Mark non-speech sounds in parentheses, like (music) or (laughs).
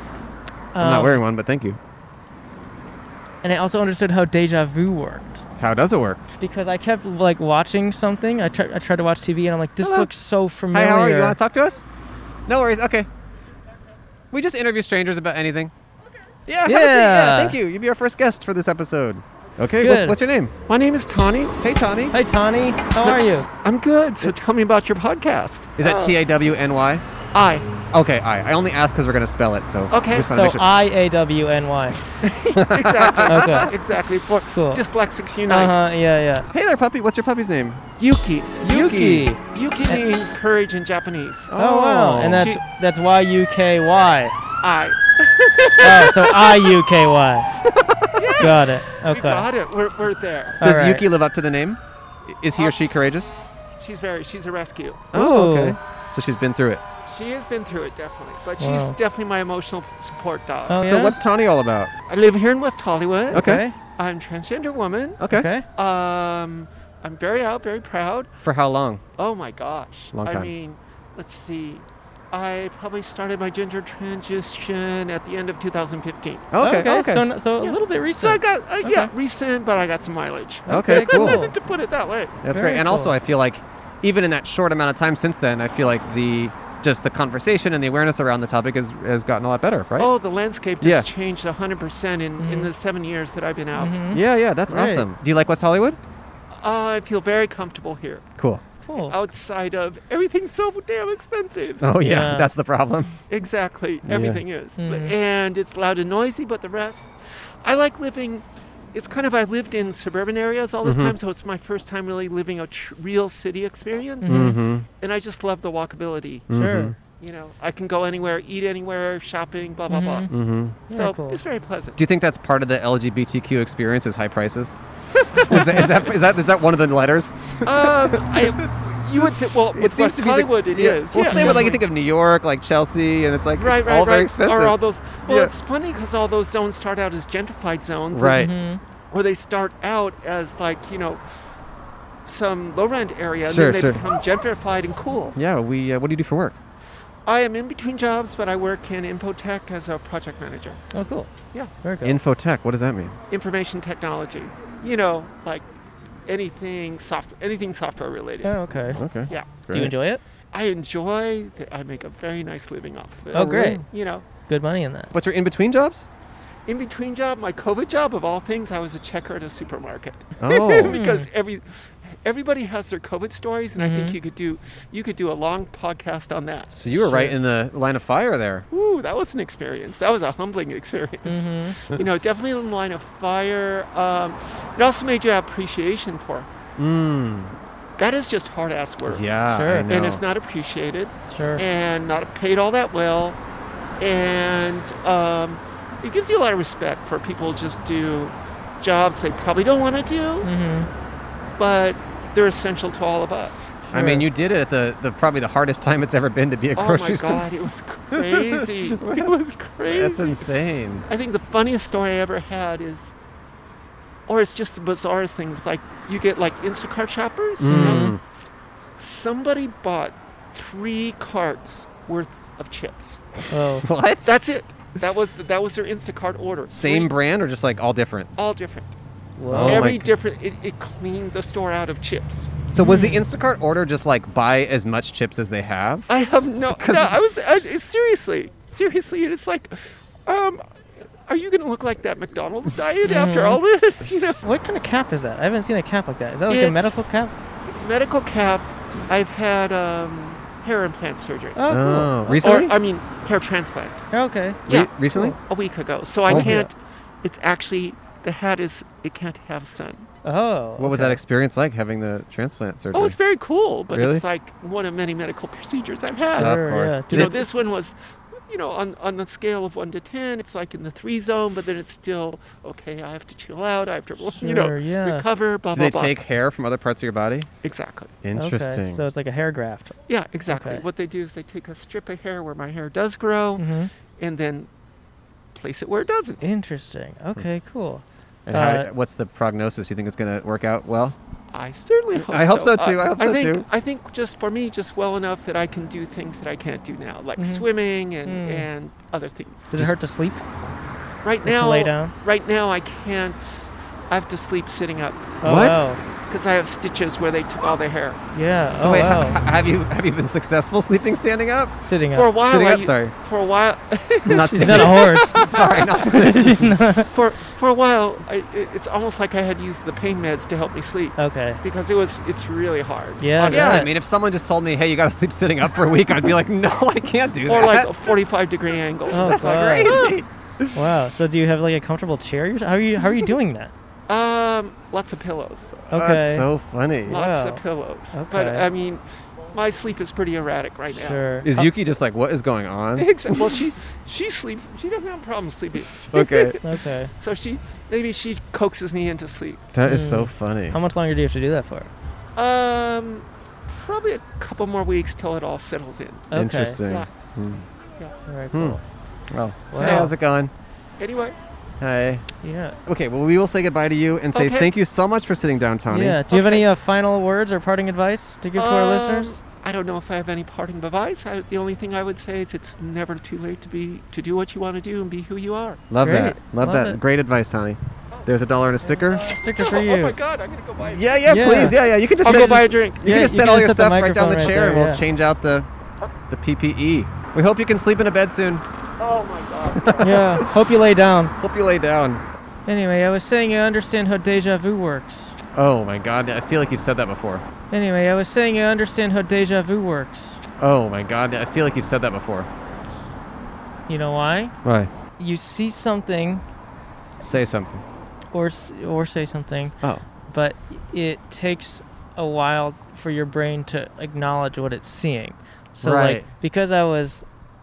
I'm not Um, wearing one, but thank you. And I also understood how deja vu worked. How does it work? because I kept like watching something. I tried I tried to watch TV and I'm like, this Hello. looks so familiar. Hi, how are you? You want to talk to us? No worries. Okay. We just interview strangers about anything. Okay. Yeah. have a seat. Yeah. yeah. Thank you. You'd be our first guest for this episode. Okay. What's, Good. what's your name? My name is Tawny. Hey, Tawny. Hi, Tawny. How are you? I'm good. So tell me about your podcast. Is that T A W N Y? I. Okay. Uh, I I only ask because we're gonna spell it. So. Okay. we just wanna So make sure- I A W N (laughs) Y. Exactly. Okay. Exactly. For Cool. Dyslexics Uh Unite. huh. Yeah, hey there, puppy. What's your puppy's name? Yuki. yeah. Yuki. Yuki means courage in Japanese. Oh, wow. And that's She- that's Y U K Y. I. Oh, so I U K (laughs) Y. Got it. We Okay. got it. We're, we're there. All Does right. Yuki live up to the name? I- Is he or she courageous? She's very. She's a rescue. oh, Ooh. So she's been through it. She has been through it definitely, but she's Wow. definitely my emotional support dog. Oh, So yeah? what's Tawny all about? I live here in West Hollywood. Okay. Okay. I'm transgender woman. Okay. Okay. Um, I'm very out, very proud. For how long? Oh my gosh. Long I time. mean, let's see. I probably started my gender transition at the end of 2015. Okay. Okay. So n- so a Yeah. little bit recent. So I got, uh, yeah, Okay. recent, but I got some mileage. Okay, cool. (laughs) to put it that way. That's Very great. And also, cool. I feel like even in that short amount of time since then, I feel like the just the conversation and the awareness around the topic has, has gotten a lot better, right? Oh, the landscape just Yeah. Mm-hmm. changed 100% in, in Mhm. the seven years that I've been out. Mhm. Yeah, yeah, that's Right. awesome. Do you like West Hollywood? I feel very comfortable here. Cool. Cool. Oh. Outside of everything's so damn expensive. (laughs) Oh yeah, Yeah. that's (laughs) the problem. Exactly. Yeah. Mm-hmm. Everything is. But- Mhm. And it's loud and noisy, but the rest. I like living. It's kind of, I lived in suburban areas all this Mm-hmm. time, so it's my first time really living a tr- real city experience. Mm-hmm. Mm. And I just love the walkability. Sure. You know, I can go anywhere, eat anywhere, shopping, blah, blah, blah. Mm-hmm. So Very cool. it's very pleasant. Do you think that's part of the LGBTQ experience? Is high prices? (laughs) is, that, is that is that is that one of the letters? um, (laughs) I, you would think, well, with West Hollywood, it is. Well, same with like definitely. you think of New York, like Chelsea, and it's like Right, it's right, all right. very expensive. Or all those. Well, Yeah. it's funny because all those zones start out as gentrified zones. that right. Mhm. or they start out as like you know some low rent area Sure, and then they sure. become gentrified and cool Yeah. We. Uh, what do you do for work? i am in between jobs but i work in infotech as a project manager Oh, cool. yeah Very cool. Infotech. What does that mean? information technology you know like anything soft anything software related oh, okay. Okay. yeah Do you enjoy it? i enjoy that i make a very nice living off of it Oh, great. you know Good money in that. What's your in between jobs? in between job my covid job of all things i was a checker at a supermarket (laughs) Oh. (laughs) because every everybody has their COVID stories, and I Mm-hmm. think you could do you could do a long podcast on that. so you were right in the line of fire there. Ooh, that was an experience. That was a humbling experience. (laughs) Mm-hmm. Mm-hmm. You know, definitely in the line of fire. Um, it also made you have appreciation for. Mm. That is just hard ass work, Yeah. Sure. I And and know. it's not appreciated, Sure. and not paid all that well, and um, it gives you a lot of respect for people who just do jobs they probably don't want to do, Mm-hmm. but they're essential to all of us. I mean, you did it at the, the probably the hardest time it's ever been to be a Oh grocery my store. god, it was crazy. it was (laughs) That's crazy. insane. I think the funniest story I ever had is, or it's just the bizarre things like you get like Instacart shoppers. you know? Mm. Somebody bought three carts worth of chips. Oh. What? That's it. That was that was their Instacart order. Same Three, brand or just like all different? all different. Whoa. Oh my Every g- different. It, it cleaned the store out of chips. So was the Instacart order just like buy as much chips as they have? I have (laughs) no. no I was I, seriously, seriously. It's like, um, are you going to look like that McDonald's (laughs) diet Mm-hmm. after all this? (laughs) You know, What kind of cap is that? I haven't seen a cap like that. Is that like a It's- medical cap? medical cap. I've had um, hair implant surgery. Oh, cool. Oh, recently? Or I mean, hair transplant. Oh, okay. Re- Yeah, recently? a week ago. So I Oh. can't. It's actually the hat is it can't have sun. Oh. What was that experience like having the transplant surgery? Oh, it's very cool, but Really? it's like one of many medical procedures I've had. Of Sure, course. yeah. You Did know, it- this one was you know, on, on the scale of one to 10, it's like in the three zone, but then it's still, okay, I have to chill out. I have to, (laughs) you know, Sure, yeah. recover, blah, Do blah, they blah. take hair from other parts of your body? Exactly. Interesting. Okay, so it's like a hair graft. Yeah, exactly. Okay. What they do is they take a strip of hair where my hair does grow Mm-hmm. hmm and then place it where it doesn't. Interesting. Okay, cool. and how, uh, what's the prognosis? You think it's going to work out well? I certainly hope I hope so. so, too. I hope so, think, too. I think just for me, just well enough that I can do things that I can't do now, like Mm-hmm. Mhm. swimming and, Mm. and other things. Does it hurt to sleep? Right Or now, to lay down? right now I can't. I have to sleep sitting up Oh, What? wow. because I have stitches where they took all the hair. Yeah. So oh, wait, h- wow. h- have you have you been successful sleeping standing up? Sitting For a up. while, Sitting I up, u- (laughs) sorry. For a while, (laughs) Not Oh, She's standing not a up. horse. (laughs) Sorry, not sitting. She's not- for for a while, I, it- it's almost like I had used the pain meds to help me sleep okay. because it was it's really hard. Uh. Yeah, honestly. Yeah, Yeah. I mean, if someone just told me, "Hey, you got to sleep sitting up for a week," I'd be like, (laughs) "No, I can't do Or like (laughs) that." a 45 degree angle. Oh, That's God. (laughs) crazy. Wow. So do you have like a comfortable chair? You're- How are you? How are you doing that? Um, lots of pillows. Okay. That's Uh, so funny. Lots Wow. of pillows. But Okay. I mean, my sleep is pretty erratic right now. sure. Is Uh, Yuki just like, "What is going (laughs) (laughs) on?" Except, well, she she sleeps. She doesn't have problems sleeping. okay, okay. So she maybe she coaxes me into sleep. that is so Hmm. funny. How much longer do you have to do that for? Um, probably a couple more weeks till it all settles in. Okay. Interesting. Yeah. Hmm. All right. Hmm. Cool. Well, Wow. so how's it going? Anyway, Hi. Yeah. Okay, well, we will say goodbye to you and say Okay. thank you so much for sitting down, Tony. Yeah. Do you have any Okay. uh, final words or parting advice to give to our um, listeners? I don't know if I have any parting advice. I, the only thing I would say is it's never too late to be to do what you want to do and be who you are. Love Great. that. Love, Love that. it. Great advice, Tony. There's a dollar and a sticker. Sticker (laughs) for Oh you. my God! I'm gonna go buy. a- Yeah, yeah, Yeah. please. Yeah, yeah. You can just I'll set- go buy a drink. You Yeah, can just you set can all just your set the stuff right down the microphone right chair, and there, we'll yeah. change out the the PPE. We hope you can sleep in a bed soon. Oh my God! yeah. Hope you lay down. Hope you lay down. Anyway, I was saying I understand how deja vu works. Oh my God, I feel like you've said that before. Anyway, I was saying I understand how deja vu works. Oh my God, I feel like you've said that before. You know why? Why? You see something Say something. or s- or say something, Oh. but it takes a while for your brain to acknowledge what it's seeing. So Right. like because I was